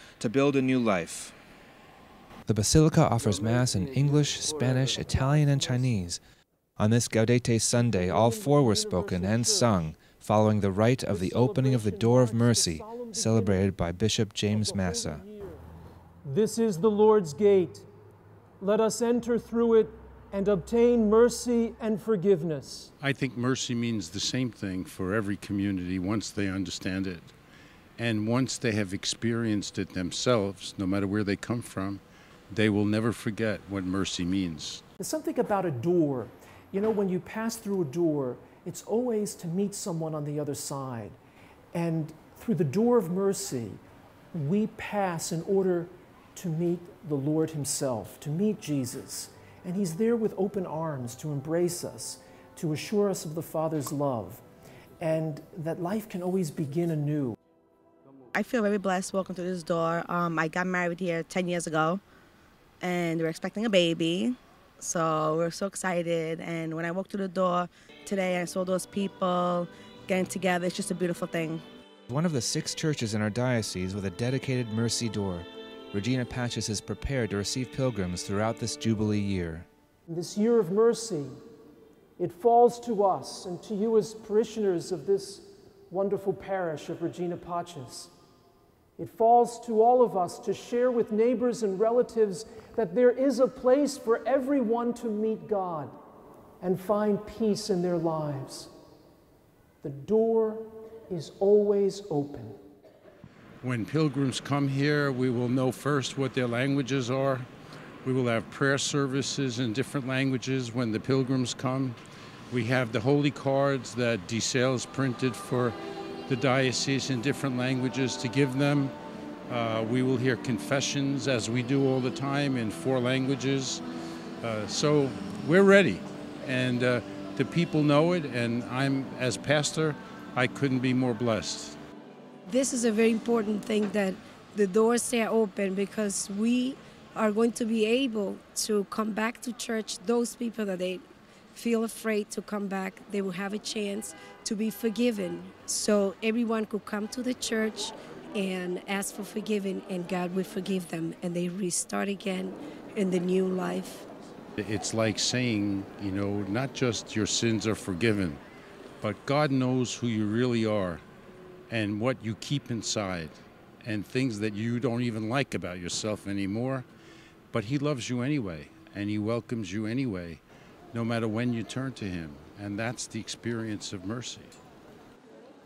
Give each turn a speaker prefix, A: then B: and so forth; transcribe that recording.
A: to build a new life. The basilica offers Mass in English, Spanish, Italian, and Chinese. On this Gaudete Sunday, all four were spoken and sung, following the rite of the opening of the Door of Mercy, celebrated by Bishop James Massa.
B: This is the Lord's gate. Let us enter through it and obtain mercy and forgiveness.
C: I think mercy means the same thing for every community once they understand it. And once they have experienced it themselves, no matter where they come from, they will never forget what mercy means.
B: There's something about a door. You know, when you pass through a door, it's always to meet someone on the other side. And through the door of mercy, we pass in order to meet the Lord Himself, to meet Jesus. And He's there with open arms to embrace us, to assure us of the Father's love, and that life can always begin anew.
D: I feel very blessed walking through this door. Um, I got married here 10 years ago, and we're expecting a baby. So we're so excited. And when I walked through the door today, I saw those people getting together. It's just a beautiful thing.
A: One of the six churches in our diocese with a dedicated mercy door, Regina Pacis is prepared to receive pilgrims throughout this Jubilee year.
B: In this year of mercy, it falls to us and to you as parishioners of this wonderful parish of Regina Pacis. It falls to all of us to share with neighbors and relatives that there is a place for everyone to meet God and find peace in their lives. The door is always open.
C: When pilgrims come here, we will know first what their languages are. We will have prayer services in different languages when the pilgrims come. We have the holy cards that DeSales printed for the diocese in different languages to give them. Uh, we will hear confessions as we do all the time in four languages. Uh, so we're ready. And uh, the people know it, and I'm, as pastor, I couldn't be more blessed.
E: This is a very important thing that the doors stay open because we are going to be able to come back to church. Those people that they feel afraid to come back, they will have a chance to be forgiven. So everyone could come to the church and ask for forgiving, and God will forgive them, and they restart again in the new life.
C: It's like saying, you know, not just your sins are forgiven, but God knows who you really are and what you keep inside and things that you don't even like about yourself anymore. But He loves you anyway, and He welcomes you anyway, no matter when you turn to Him. And that's the experience of mercy.